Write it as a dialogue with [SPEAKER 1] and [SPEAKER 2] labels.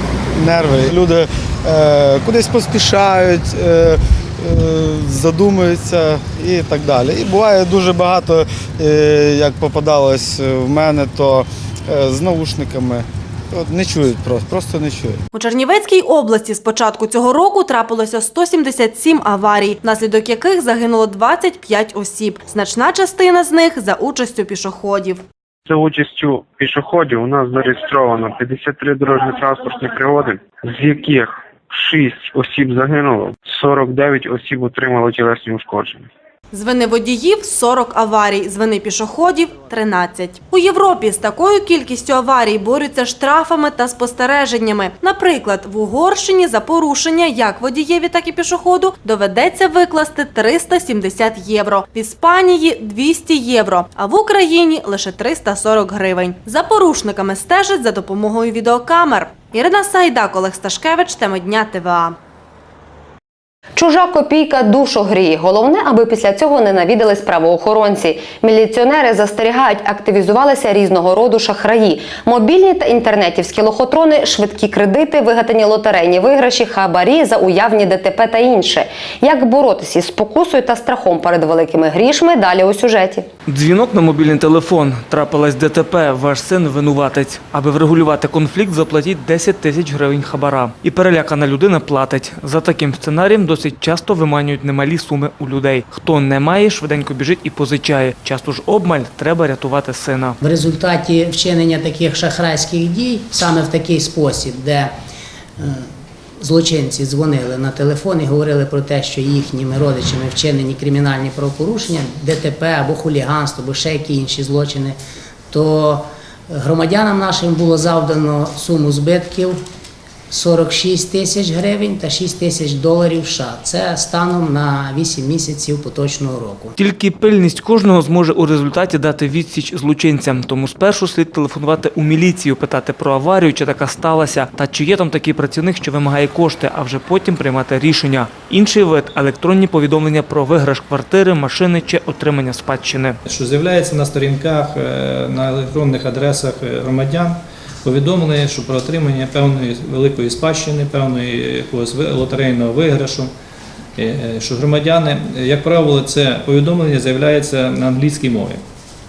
[SPEAKER 1] нерви. Люди е, кудись поспішають, е, задумуються і так далі. І буває дуже багато, е, як попадалось в мене, то е, з наушниками. От не чують просто, просто не чують.
[SPEAKER 2] У Чернівецькій області з початку цього року трапилося 177 аварій, внаслідок яких загинуло 25 осіб. Значна частина з них за участю пішоходів.
[SPEAKER 3] За участю пішоходів у нас зареєстровано 53 дорожньо-транспортні пригоди, з яких 6 осіб загинуло, 49 осіб отримало тілесні ушкодження.
[SPEAKER 2] З вини водіїв 40 аварій, з вини пішоходів 13. У Європі з такою кількістю аварій борються штрафами та спостереженнями. Наприклад, в Угорщині за порушення як водієві, так і пішоходу доведеться викласти 370 євро, в Іспанії 200 євро, а в Україні лише 340 гривень. За порушниками стежать за допомогою відеокамер. Ірина Сайдак, Олег Сташкевич, теми дня ТВА.
[SPEAKER 4] Чужа копійка душу гріє. Головне, аби після цього не навідались правоохоронці. Міліціонери застерігають, активізувалися різного роду шахраї. Мобільні та інтернетівські лохотрони, швидкі кредити, вигадані лотерейні виграші, хабарі за уявні ДТП та інше. Як боротися із спокусою та страхом перед великими грішми? Далі у сюжеті.
[SPEAKER 5] Дзвінок на мобільний телефон. Трапилась ДТП. Ваш син винуватець. Аби врегулювати конфлікт, заплатіть 10 тисяч гривень хабара. І перелякана людина платить. За таким сценарієм досить часто виманюють немалі суми у людей. Хто не має, швиденько біжить і позичає. Часто ж обмаль треба рятувати сина.
[SPEAKER 6] В результаті вчинення таких шахрайських дій, саме в такий спосіб, де е, злочинці дзвонили на телефон і говорили про те, що їхніми родичами вчинені кримінальні правопорушення, ДТП або хуліганство, або ще які інші злочини, то громадянам нашим було завдано суму збитків 46 тисяч гривень та 6 тисяч доларів США. Це станом на 8 місяців поточного року.
[SPEAKER 5] Тільки пильність кожного зможе у результаті дати відсіч злочинцям. Тому спершу слід телефонувати у міліцію, питати про аварію, чи така сталася, та чи є там такий працівник, що вимагає кошти, а вже потім приймати рішення. Інший вид електронні повідомлення про виграш квартири, машини чи отримання спадщини.
[SPEAKER 7] що з'являється на сторінках, е, на електронних адресах е, громадян повідомлення, що про отримання певної великої спадщини, певної якогось лотерейного виграшу. Е, е, Що громадяни, е, як правило, це повідомлення з'являється на англійській мові.